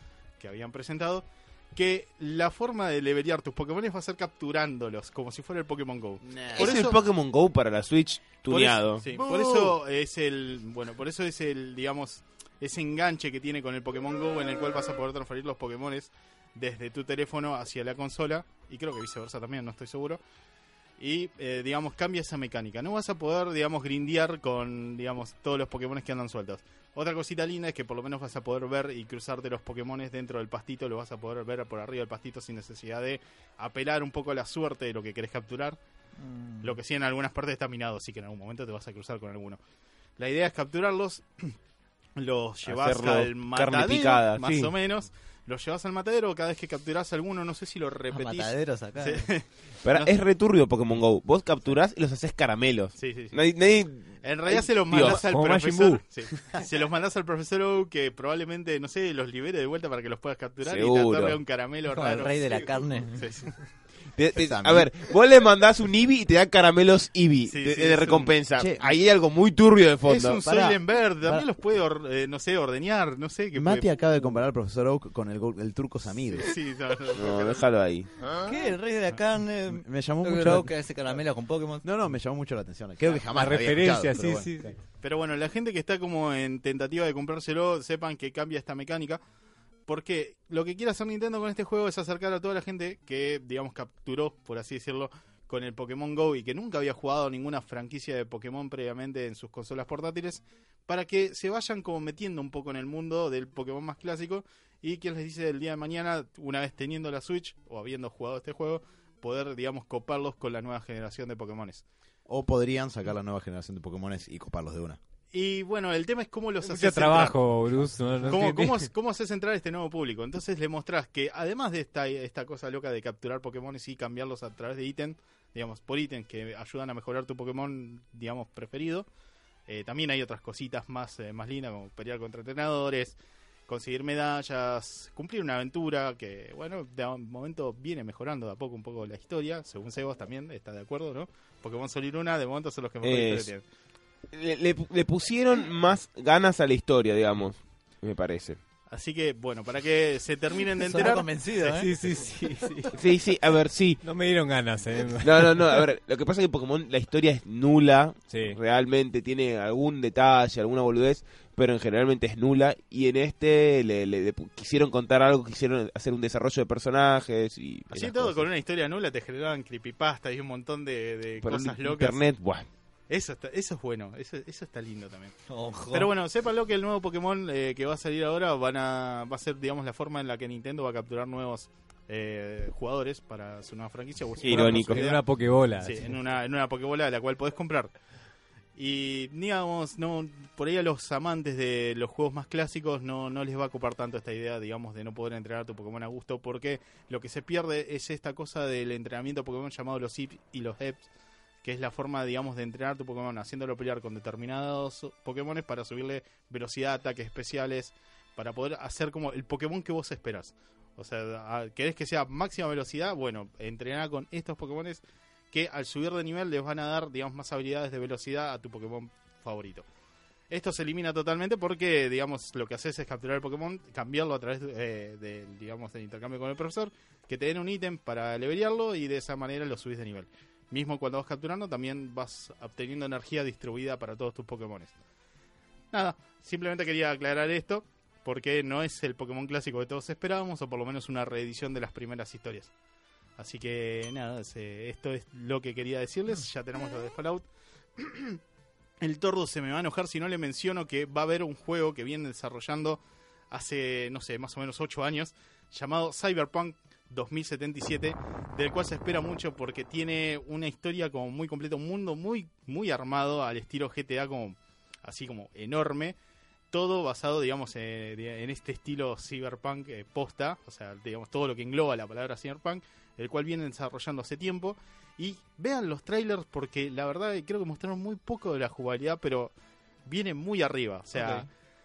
que habían presentado, que la forma de levelear tus Pokémon va a ser capturándolos, como si fuera el Pokémon Go. Por es eso- el Pokémon Go para la Switch Por tuneado. eso- sí, por eso es el, bueno, por eso es el, digamos, ese enganche que tiene con el Pokémon Go en el cual vas a poder transferir los Pokémones desde tu teléfono hacia la consola y creo que viceversa también, no estoy seguro. Y eh, digamos cambia esa mecánica. No vas a poder, digamos, grindear con, digamos, todos los Pokémones que andan sueltos. Otra cosita linda es que por lo menos vas a poder ver y cruzarte los Pokémones dentro del pastito, lo vas a poder ver por arriba del pastito sin necesidad de apelar un poco a la suerte de lo que querés capturar. Mm. Lo que sí, en algunas partes está minado, así que en algún momento te vas a cruzar con alguno. La idea es capturarlos, los llevas Hacerlo al carne matadero, picada, más sí. o menos. Los llevas al matadero, cada vez que capturás alguno, no sé si Ah, lo A repetís. mataderos acá. Sí, Pero No sé. es returbio Pokémon Go. Vos capturás y los haces caramelos. sí, sí, sí. Nadie- nadie- En realidad Ay, se los Dios, mandás al como Majin profesor. sí. se los mandás al profesor Oak, que probablemente, no sé, los libere de vuelta para que los puedas capturar y te Seguro. otorga un caramelo Como raro. el rey de la Sí. carne. Sí, sí. te- te- Esa a ver, vos le mandás un Eevee y te dan caramelos Eevee Sí, de, sí, de es un- recompensa. Che. Ahí hay algo muy turbio de Es fondo. un Pará. Soylent Verde, Pará. también los puede, or- eh, no sé, ordeñar, no sé. Que Mati acaba de comparar al profesor Oak con el, go- el turco Samir. Sí, no, no, no. No, déjalo ahí. ¿Qué? El rey de la Ah. carne. Me llamó mucho la- Creo que hace caramelo con Pokémon. No, no, me llamó mucho la atención. Creo que jamás La la había referencia, escuchado, sí, pero sí. bueno. Pero bueno, la gente que está como en tentativa de comprárselo, sepan que cambia esta mecánica. Porque lo que quiere hacer Nintendo con este juego es acercar a toda la gente que, digamos, capturó, por así decirlo, con el Pokémon Go y que nunca había jugado ninguna franquicia de Pokémon previamente en sus consolas portátiles, para que se vayan como metiendo un poco en el mundo del Pokémon más clásico y quien les dice el día de mañana, una vez teniendo la Switch o habiendo jugado este juego, poder, digamos, coparlos con la nueva generación de Pokémones. O podrían sacar la nueva generación de Pokémones y coparlos de una. Y bueno, el tema es cómo los Mucho haces entrar. trabajo, Bruce. No, no ¿Cómo, tiene- cómo, ¿Cómo haces entrar a este nuevo público? Entonces le mostrás que además de esta, esta cosa loca de capturar Pokémon y cambiarlos a través de ítem, digamos, por ítems que ayudan a mejorar tu Pokémon, digamos, preferido, eh, también hay otras cositas más, eh, más lindas, como pelear contra entrenadores, conseguir medallas, cumplir una aventura, que bueno, de a un momento viene mejorando de a poco un poco la historia, según Sebas también, está de acuerdo, ¿no? Pokémon Sol y Luna, de momento son los que mejor Es- historia tienen. Le, le- le pusieron más ganas a la historia, digamos. Me parece. Así que, bueno, para que se terminen de Sonó enterar... convencido, ¿eh? Sí, sí, sí, sí. Sí, sí, a ver, sí. No me dieron ganas, eh. No, no, no. A ver, lo que pasa es que Pokémon, la historia es nula. Sí. Realmente tiene algún detalle, alguna boludez, pero en generalmente es nula. Y en este le, le- le pu- quisieron contar algo, quisieron hacer un desarrollo de personajes y. Así esas todo, cosas. con una historia nula te generaban creepypasta y un montón de, de Pero cosas el locas. Internet, buah. Eso, está- eso es bueno, eso, eso está lindo también. Ojo. Pero bueno, sépanlo que el nuevo Pokémon eh, que va a salir ahora van a, va a ser, digamos, la forma en la que Nintendo va a capturar nuevos eh, jugadores para su nueva franquicia. o su nueva Irónico. En consolidada. una pokebola. Sí, así. en una, en una Pokébola de la cual podés comprar. Y digamos, no, por ahí a los amantes de los juegos más clásicos no, no les va a ocupar tanto esta idea, digamos, de no poder entrenar a tu Pokémon a gusto, porque lo que se pierde es esta cosa del entrenamiento Pokémon llamado los IPs y los EPs, que es la forma, digamos, de entrenar tu Pokémon, haciéndolo pelear con determinados Pokémones para subirle velocidad, ataques especiales, para poder hacer como el Pokémon que vos esperas. O sea, a- ¿querés que sea máxima velocidad? Bueno, entrená con estos Pokémones que al subir de nivel les van a dar, digamos, más habilidades de velocidad a tu Pokémon favorito. Esto se elimina totalmente porque, digamos, lo que haces es capturar el Pokémon, cambiarlo a través eh, del, digamos, del intercambio con el profesor, que te den un ítem para levelearlo y de esa manera lo subís de nivel. Mismo cuando vas capturando, también vas obteniendo energía distribuida para todos tus Pokémones. Nada, simplemente quería aclarar esto, porque no es el Pokémon clásico que todos esperábamos, o por lo menos una reedición de las primeras historias. Así que nada, se- esto es lo que quería decirles. Ya tenemos lo de Fallout. El tordo se me va a enojar si no le menciono que va a haber un juego que viene desarrollando hace, no sé, más o menos 8 años, llamado Cyberpunk 2077, del cual se espera mucho porque tiene una historia como muy completa, un mundo muy, muy armado al estilo GTA, como, así como enorme. Todo basado, digamos, eh, de- en este estilo cyberpunk eh, posta, o sea, digamos, todo lo que engloba la palabra cyberpunk, el cual vienen desarrollando hace tiempo. Y vean los trailers porque la verdad que creo que mostraron muy poco de la jugabilidad, pero viene muy arriba. O sea,